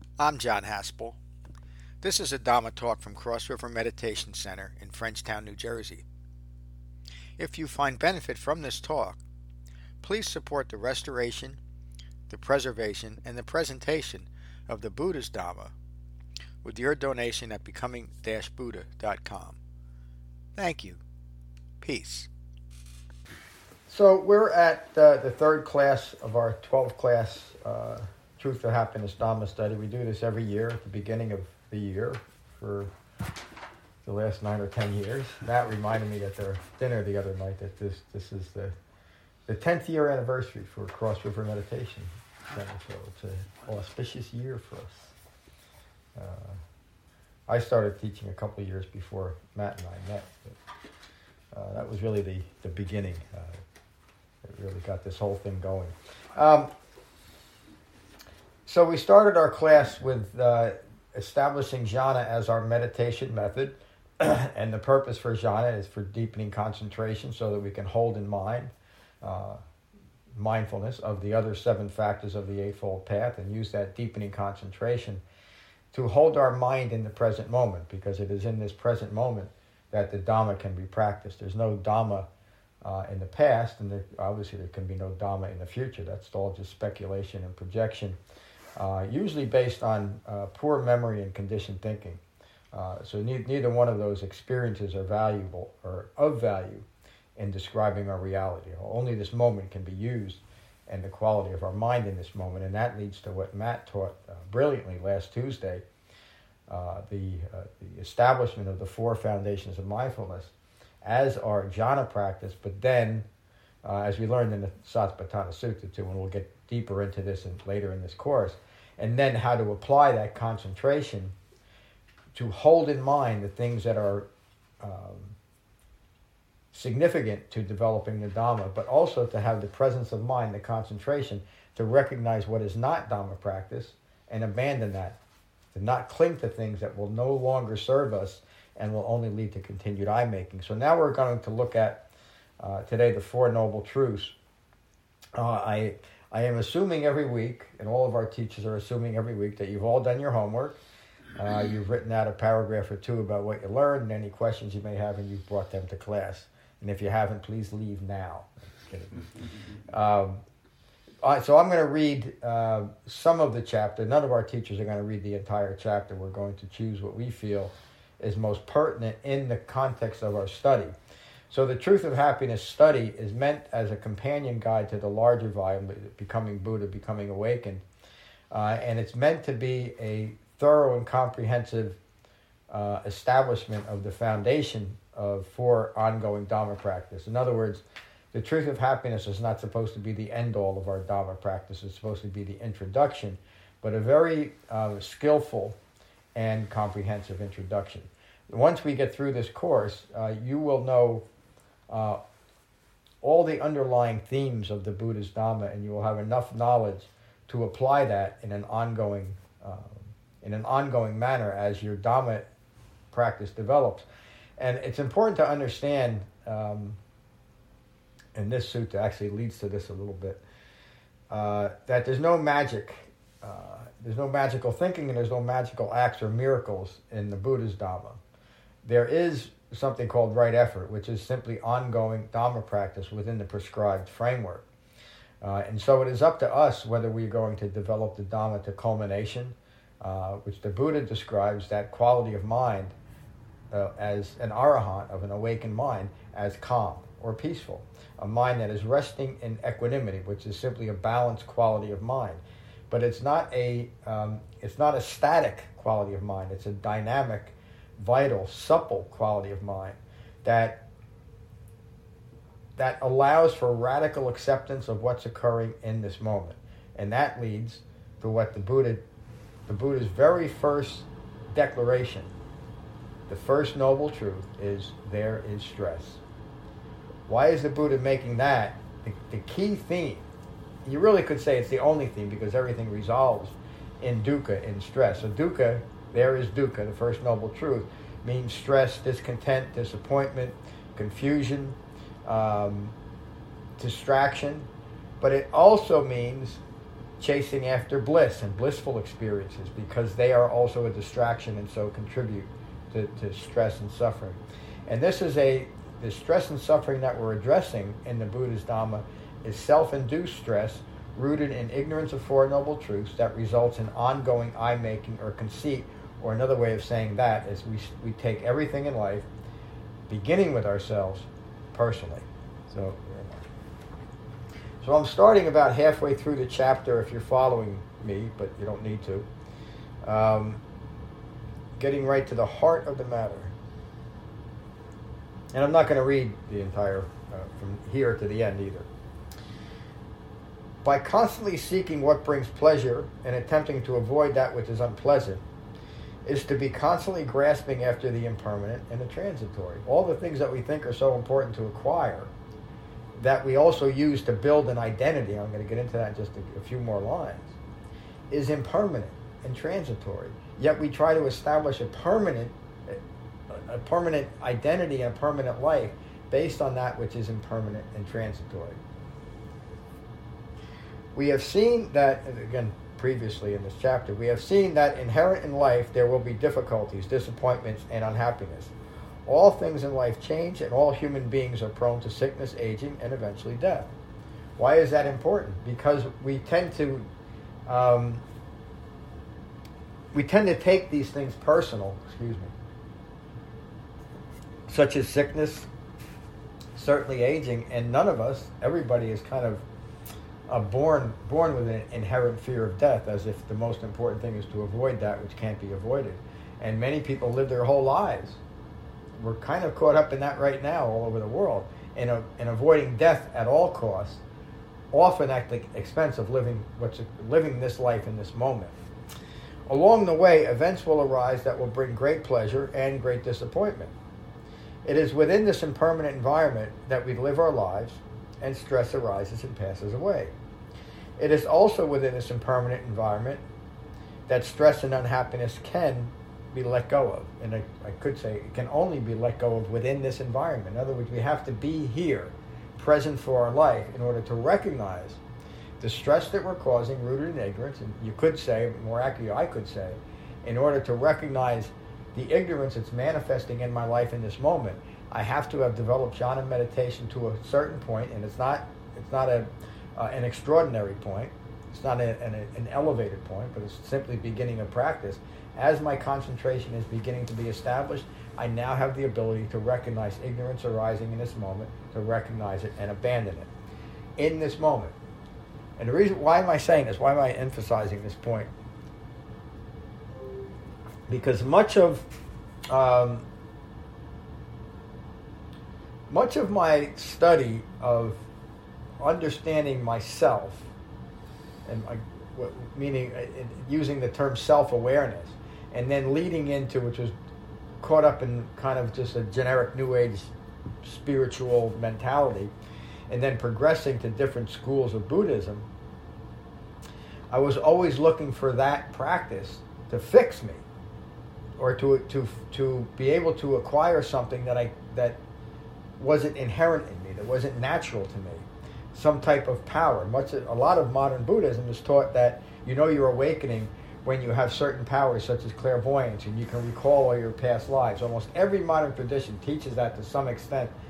I'm John Haspel. This is a Dhamma talk from Cross River Meditation Center in Frenchtown, New Jersey. If you find benefit from this talk, please support the restoration, the preservation, and the presentation of the Buddha's Dhamma with your donation at becoming-buddha.com. Thank you. Peace. So we're at uh, the third class of our 12 class uh, Truth of Happiness Dhamma study. We do this every year at the beginning of the year for the last nine or ten years. Matt reminded me at their dinner the other night that this this is the the tenth year anniversary for Cross River Meditation Center. So it's an auspicious year for us. Uh, I started teaching a couple of years before Matt and I met. But, uh, that was really the, the beginning. Uh, it really got this whole thing going. Um, so we started our class with uh, establishing jhana as our meditation method. and the purpose for jhana is for deepening concentration so that we can hold in mind uh, mindfulness of the other seven factors of the Eightfold Path and use that deepening concentration to hold our mind in the present moment because it is in this present moment that the Dhamma can be practiced. There's no Dhamma uh, in the past, and there, obviously there can be no Dhamma in the future. That's all just speculation and projection uh, usually based on uh, poor memory and conditioned thinking. Uh, so ne- neither one of those experiences are valuable or of value in describing our reality. Only this moment can be used and the quality of our mind in this moment. And that leads to what Matt taught uh, brilliantly last Tuesday uh, the, the establishment of the four foundations of mindfulness as our jhana practice, but then, as we learned in the Satipatthana Sutta too, and we'll get deeper into this in, later in this course, and then how to apply that concentration to hold in mind the things that are um, significant to developing the Dhamma, but also to have the presence of mind, the concentration, to recognize what is not Dhamma practice and abandon that, to not cling to things that will no longer serve us and will only lead to continued I making. So now we're going to look at uh, today the Four Noble Truths. Uh, I I am assuming every week, and all of our teachers are assuming every week, that you've all done your homework. Uh, you've written out a paragraph or two about what you learned and any questions you may have, and you've brought them to class. And if you haven't, please leave now. um, so I'm going to read uh, some of the chapter. None of our teachers are going to read the entire chapter. We're going to choose what we feel is most pertinent in the context of our study. So the Truth of Happiness study is meant as a companion guide to the larger volume, Becoming Buddha, Becoming Awakened. Uh, and it's meant to be a thorough and comprehensive uh, establishment of the foundation of for ongoing Dharma practice. In other words, the truth of happiness is not supposed to be the end all of our Dharma practice. It's supposed to be the introduction, but a very uh, skillful and comprehensive introduction. Once we get through this course, uh, you will know uh, all the underlying themes of the Buddha's Dhamma, and you will have enough knowledge to apply that in an ongoing, uh, in an ongoing manner as your Dhamma practice develops. And it's important to understand, um, and this sutta actually leads to this a little bit, uh, that there's no magic, uh, there's no magical thinking, and there's no magical acts or miracles in the Buddha's Dhamma. There is something called right effort, which is simply ongoing Dhamma practice within the prescribed framework. Uh, and so it is up to us whether we're going to develop the Dhamma to culmination, uh, which the Buddha describes that quality of mind uh, as an arahant of an awakened mind as calm or peaceful, a mind that is resting in equanimity, which is simply a balanced quality of mind. But it's not a um, it's not a static quality of mind. It's a dynamic vital, supple quality of mind that that allows for radical acceptance of what's occurring in this moment. And that leads to what the Buddha the Buddha's very first declaration, the first noble truth is there is stress. Why is the Buddha making that the, the key theme? You really could say it's the only theme because everything resolves in dukkha, in stress. So dukkha there is dukkha, the first noble truth, means stress, discontent, disappointment, confusion, um, distraction. But it also means chasing after bliss and blissful experiences because they are also a distraction and so contribute to, to stress and suffering. And this is a the stress and suffering that we're addressing in the Buddha's Dhamma is self-induced stress rooted in ignorance of Four Noble Truths that results in ongoing I-making or conceit, or another way of saying that is we, we take everything in life, beginning with ourselves, personally. So, so I'm starting about halfway through the chapter if you're following me, but you don't need to. Um, getting right to the heart of the matter. And I'm not going to read the entire, uh, from here to the end either. By constantly seeking what brings pleasure and attempting to avoid that which is unpleasant, is to be constantly grasping after the impermanent and the transitory. All the things that we think are so important to acquire, that we also use to build an identity, I'm going to get into that in just a, a few more lines, is impermanent and transitory. Yet we try to establish a permanent, a permanent identity and a permanent life based on that which is impermanent and transitory. We have seen that, again, previously in this chapter, we have seen that inherent in life there will be difficulties, disappointments, and unhappiness. All things in life change, and all human beings are prone to sickness, aging, and eventually death. Why is that important? Because we tend to um, we tend to take these things personal. Excuse me, such as sickness, certainly aging, and none of us, everybody, is kind of born born with an inherent fear of death, as if the most important thing is to avoid that which can't be avoided. And many people live their whole lives. We're kind of caught up in that right now all over the world, in, a, in avoiding death at all costs, often at the expense of living what's living this life in this moment. Along the way, events will arise that will bring great pleasure and great disappointment. It is within this impermanent environment that we live our lives, and stress arises and passes away. It is also within this impermanent environment that stress and unhappiness can be let go of. And I, I, could say it can only be let go of within this environment. In other words, we have to be here, present for our life, in order to recognize the stress that we're causing rooted in ignorance. And you could say, more accurately, I could say, in order to recognize the ignorance that's manifesting in my life in this moment, I have to have developed jhana meditation to a certain point, and it's not, it's not a uh, an extraordinary point. It's not a, an, an elevated point, but it's simply beginning a practice. As my concentration is beginning to be established, I now have the ability to recognize ignorance arising in this moment, to recognize it and abandon it in this moment. And the reason why am I saying this? Why am I emphasizing this point? Because much of um, much of my study of understanding myself, and I, meaning uh, using the term self-awareness, and then leading into which was caught up in kind of just a generic New Age spiritual mentality, and then progressing to different schools of Buddhism. I was always looking for that practice to fix me, or to to to be able to acquire something that I that wasn't inherent in me, that wasn't natural to me some type of power. Much a lot of modern Buddhism is taught that you know you're awakening when you have certain powers such as clairvoyance and you can recall all your past lives. Almost every modern tradition teaches that to some extent